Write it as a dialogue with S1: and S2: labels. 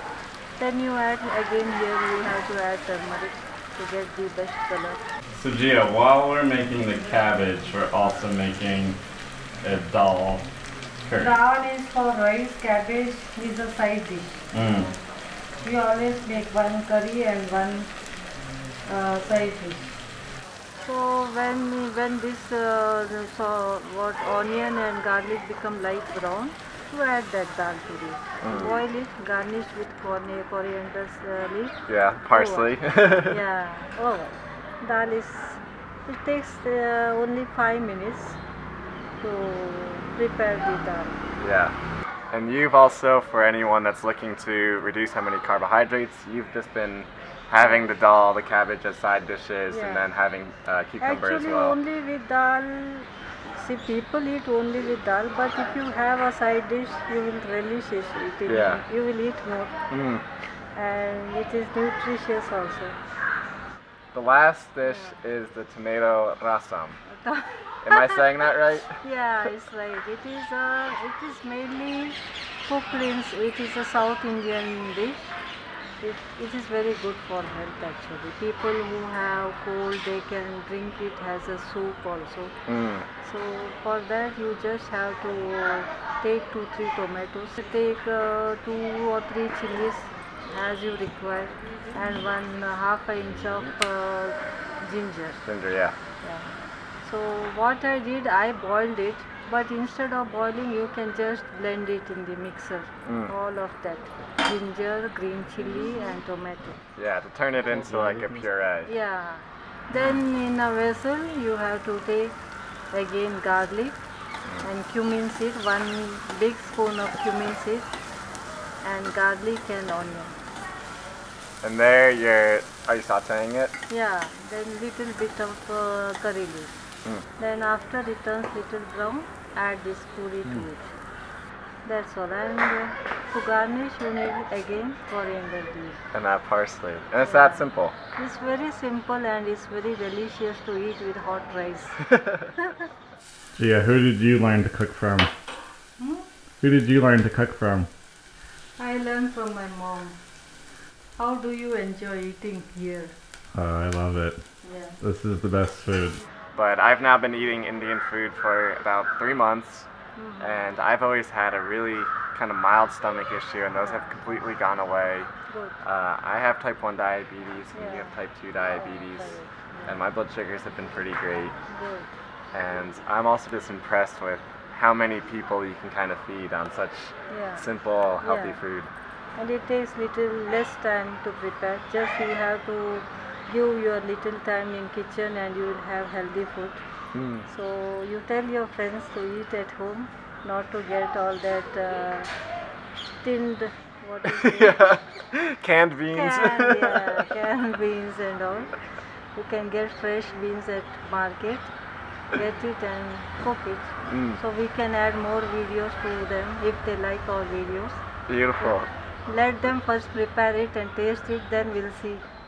S1: Then you add again here you have to add turmeric to get the best color.
S2: So Jaya, while we're making the cabbage, we're also making a dal curry.
S1: Dal is for rice, cabbage is a side dish.
S2: Mm.
S1: We always make one curry and one uh, side dish. So when when this uh, so what onion and garlic become light brown, you add that dal to this. Boil it, garnish with corn- coriander uh, leaf.
S3: Yeah. Parsley.
S1: yeah. Oh, dal is. It takes uh, only five minutes to prepare the dal.
S3: Yeah. And you've also, for anyone that's looking to reduce how many carbohydrates, you've just been having the dal, the cabbage as side dishes,
S1: Yeah.
S3: and then having uh, cucumber
S1: Actually,
S3: as well.
S1: only with dal. See, people eat only with dal, but if you have a side dish, you will relish it. eating.
S3: Yeah.
S1: You will eat more,
S3: Mm.
S1: and it is nutritious also.
S3: The last dish is the tomato rasam. Am I saying that right?
S1: yeah, it's right. It is a. It is mainly cooked. It is a South Indian dish. It, it is very good for health actually. People who have cold, they can drink it as a soup also.
S3: Mm.
S1: So for that you just have to take two three tomatoes, take uh, two or three chilies as you require, and one uh, half inch of uh, ginger.
S3: Ginger, yeah.
S1: Yeah. So what I did, I boiled it, but instead of boiling, you can just blend it in the mixer.
S3: Mm.
S1: All of that, ginger, green chili, and tomato.
S3: Yeah, to turn it into like a puree.
S1: Yeah. Then in a vessel you have to take again garlic and cumin seed, one big spoon of cumin seed and garlic and onion.
S3: And there you're, are you sauteing it?
S1: Yeah. Then little bit of uh, curry leaf.
S3: Mm.
S1: Then after it turns little brown, add this puree to it. That's all. And uh, to garnish you need again coriander leaf.
S3: And that parsley. And it's that simple.
S1: It's very simple and it's very delicious to eat with hot rice.
S2: Yeah. who did you learn to cook from? Who did you learn to cook from?
S1: I learned from my mom. How do you enjoy eating here?
S2: Oh, I love it.
S1: Yeah.
S2: This is the best food.
S3: But I've now been eating Indian food for about three months, and I've always had a really kind of mild stomach issue, and those have completely gone away. Uh, I have type 1 diabetes, and you have type 2 diabetes, and my blood sugars have been pretty great.
S1: Good.
S3: And I'm also just impressed with how many people you can kind of feed on such
S1: Yeah.
S3: simple, healthy food.
S1: And it takes little less time to prepare. Just you have to give your little time in kitchen and you will have healthy food.
S3: Mm.
S1: So you tell your friends to eat at home, not to get all that uh, tinned what is
S3: yeah. Canned beans.
S1: Canned, yeah, canned beans and all. You can get fresh beans at market, get it and cook it.
S3: Mm,
S1: So we can add more videos to them if they like our videos.
S3: beautiful.
S1: Let them first prepare it and taste it, then we'll see.